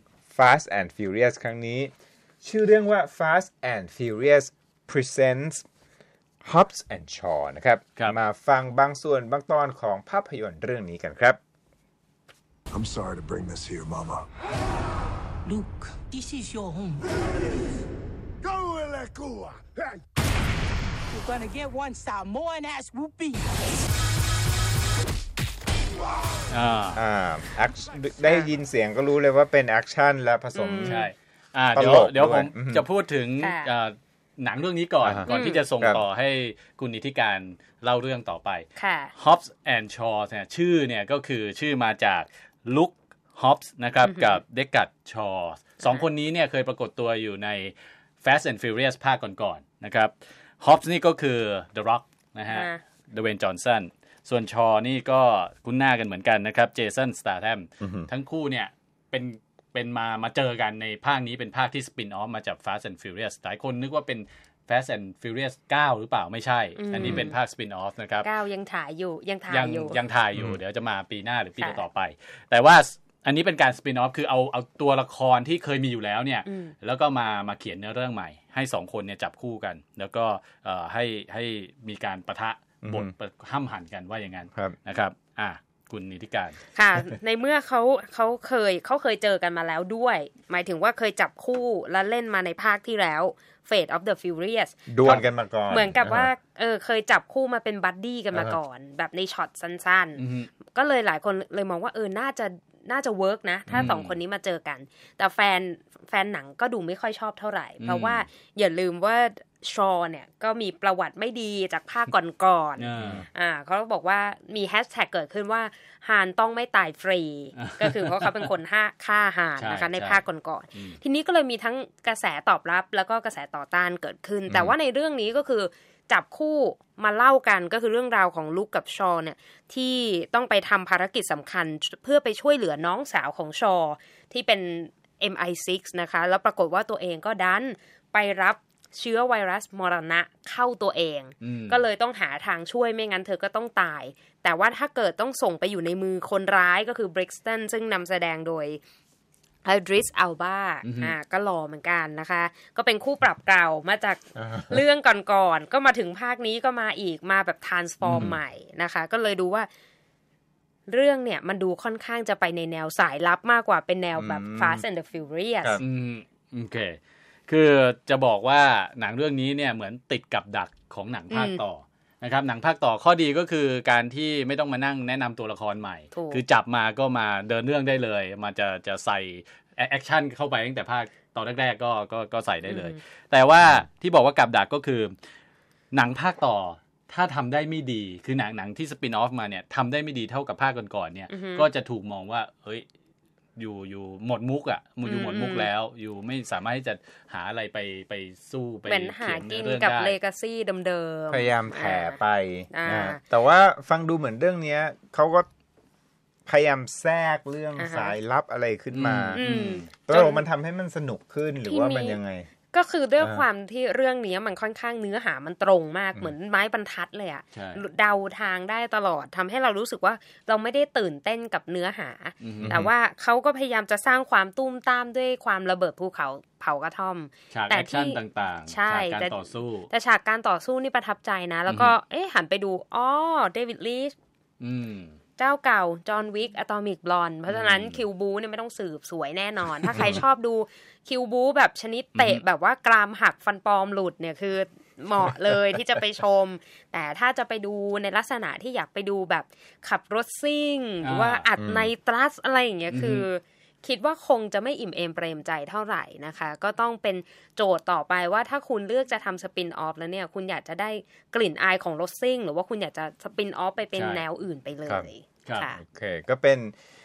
Fast and Furious ครั้งนี้ ชื่อเรื่องว่า Fast and Furious Presents Hobbs and Shaw นะครับ มาฟังบางส่วนบางตอนของภาพยนตร์เรื่องนี้กันครับ I'm sorry to bring this here, Mama. Luke, this is your home. Go, Elekua! Hey! You're gonna get one Samoan ass whoopee. อ่า อ่า act- ได้ยินเสียงก็รู้เลยว่าเป็นแอคชั่นและผสม ใช่อ่า ต เดี๋ย ล ว ก เดี๋ยว ด้ ผ วย ม อือฮึ จะพูดถึง ค่ะ อ่าหนังเรื่องนี้ก่อน อ่าฮะ ก่อนที่จะส่ง ครับ ต่อให้คุณนิติการเล่าเรื่องต่อไป ค่ะ Hobbs and Shaw เนี่ยชื่อเนี่ยก็คือชื่อมาจากลุค Hobbs นะครับกับเดกัดชอสองคนนี้เนี่ยเคยปรากฏตัวอยู่ใน Fast and Furious ภาคก่อนๆนะครับ Hobbs นี่ก็คือ The Rock นะฮะ อ่า Dwayne Johnson ส่วนชอนี่ก็คุ้นหน้ากันเหมือนกันนะครับ Jason Statham ทั้งคู่เนี่ยเป็นเป็นมามาเจอกันในภาคนี้เป็นภาคที่สปินออฟมาจาก Fast and Furious หลายคนนึกว่าเป็น Fast and Furious 9 หรือเปล่าไม่ใช่ อันนี้เป็นภาคสปินออฟนะครับ ก้าวยังถ่ายอยู่ยังถ่าย ยัง อยู่ ยังถ่ายอยู่เดี๋ยวจะมาปีหน้าหรือปี ค่ะ ต่อๆไป แต่ว่าอันนี้เป็นการสปินออฟคือเอาเอาตัวละครที่เคยมีอยู่แล้วเนี่ย แล้วก็มามาเขียนเนื้อเรื่องใหม่ ให้สองคนเนี่ยจับคู่กัน แล้วก็เอ่อให้ให้มีการประทะบทประห้ามหันกันว่าอย่างนั้น ครับ นะครับ อ่ะคุณนิติการ ค่ะ ในเมื่อเขาเขาเคยเขาเคยเจอกันมาแล้วด้วย หมายถึงว่าเคยจับคู่และเล่นมาในภาคที่แล้ว Fate of the Furious ดวลกันมาก่อน เหมือนกับว่า ะฮะ เออเคยจับคู่มาเป็นบัดดี้กันมา อ่าฮะ ก่อน แบบในช็อตสั้น อือฮึ ๆ ก็เลยหลายคนเลยมองว่าเออน่าจะน่าจะเวิร์กนะ ถ้าสองคนนี้มาเจอกัน แต่แฟนแฟนหนังก็ดูไม่ค่อยชอบเท่าไหร่ เพราะว่าอย่าลืมว่าชอเนี่ยก็มีประวัติไม่ดีจากภาคก่อนๆ อ่า อ่าเขาบอกว่ามีแฮชแท็กเกิดขึ้นว่าฮานต้องไม่ตายฟรี ก็คือเพราะเขาเป็นคนห้าฆ่าฮาน ใช่ นะคะใน ใช่ ภาคก่อนๆทีนี้ก็เลยมีทั้งกระแสตอบรับแล้วก็กระแสต่อต้านเกิดขึ้น แต่ว่าในเรื่องนี้ก็คือจับคู่มาเล่ากันก็คือเรื่องราวของลุกกับชอเนี่ยที่ต้องไปทำภารกิจสำคัญ เพื่อไปช่วยเหลือน้องสาวของชอ ที่เป็น MI6 นะคะ แล้วปรากฏว่าตัวเองก็ดันไปรับเชื้อไวรัสมรณะเข้าตัวเอง อืม ก็เลยต้องหาทางช่วยไม่งั้นเธอก็ต้องตาย แต่ว่าถ้าเกิดต้องส่งไปอยู่ในมือคนร้ายก็คือ Brixton ซึ่งนำแสดงโดยอดริสอัลบาอ่าก็หล่อเหมือนกันนะคะ ก็เป็นคู่ปรับเก่ามาจากเรื่องก่อนๆ ก็มาถึงภาคนี้ก็มาอีกมาแบบ transform ใหม่นะคะ ก็เลยดูว่า เรื่องเนี่ยมันดูค่อนข้างจะไปในแนวสายลับมากกว่าเป็นแนวแบบ Fast and the Furious ครับ อืมโอเค คือจะบอกว่าหนังเรื่องนี้เนี่ยเหมือนติดกับดักของหนังภาคต่อนะครับ หนังภาคต่อข้อดีก็คือการที่ไม่ต้องมานั่งแนะนำตัวละครใหม่ ถูก คือจับมาก็มาเดินเรื่องได้เลย มันจะจะใส่แอคชั่นเข้าไปตั้งแต่ภาคตอนแรกๆก็ก็ก็ใส่ได้เลย แต่ว่าที่บอกว่ากับดักก็คือ หนังภาคต่อถ้าทำได้ไม่ดี คือหนังหนังที่สปินออฟมาเนี่ยทำได้ไม่ดีเท่ากับภาคก่อนๆเนี่ยก็จะถูกมองว่าเอ้ย อยู่อยู่หมดมุกอ่ะมันอยู่หมดมุกแล้ว อยู่ไม่สามารถที่จะหาอะไรไปไปสู้ไป เหมือนหากิน เขีย กับ เอ เล เรื่องได้ กาซี่เดิมๆ พยายามแผ่ไป อ่า นะแต่ว่าฟังดูเหมือนเรื่องเนี้ยเขาก็พยายามแทรกเรื่อง อ่าฮะ สายลับอะไรขึ้นมา อืม แล้วมันทำให้มันสนุกขึ้นหรือว่า ที่มี มันยังไง ก็คือด้วย อ่า ความที่เรื่องนี้มันค่อนข้างเนื้อหามันตรงมากเหมือนไม้บรรทัดเลยอะ ใช่ เดาทางได้ตลอดทำให้เรารู้สึกว่าเราไม่ได้ตื่นเต้นกับเนื้อหา แต่ว่าเขาก็พยายามจะสร้างความตุ้มตามด้วยความระเบิดภูเขาเผากระท่อม ฉาก แต่ แอคชั่น ที่ ต่างๆ ใช่ ฉากการ แต่ ต่อสู้ แต่ฉากการต่อสู้นี่ประทับใจนะ แล้วก็เอ๊ะหันไปดูอ๋อเดวิดลีช อืม เจ้าเก่า จอห์นวิกอะตอมิกบลอนเพราะฉะนั้นคิวบูเนี่ยไม่ต้องสืบสวยแน่นอน ถ้าใครชอบดูคิวบูแบบชนิดเตะแบบว่ากรามหักฟันปลอมหลุดเนี่ยคือ เหมาะเลย ที่จะไปชม แต่ถ้าจะไปดูในลักษณะที่อยากไปดูแบบขับรถซิ่ง หรือว่า อ่า อัดในตรัสอะไรอย่างเงี้ย อือฮึ คือ คิดว่าคงจะไม่อิ่มเอมเปรมใจเท่าไหร่นะคะ ก็ต้องเป็นโจทย์ต่อไปว่าถ้าคุณเลือกจะทำสปินออฟแล้วเนี่ย คุณอยากจะได้กลิ่นอายของรถซิ่ง หรือว่าคุณอยากจะสปินออฟไปเป็น ใช่ แนวอื่นไปเล ครับ ย ครับ ค่ะ โอเค ก็เป็น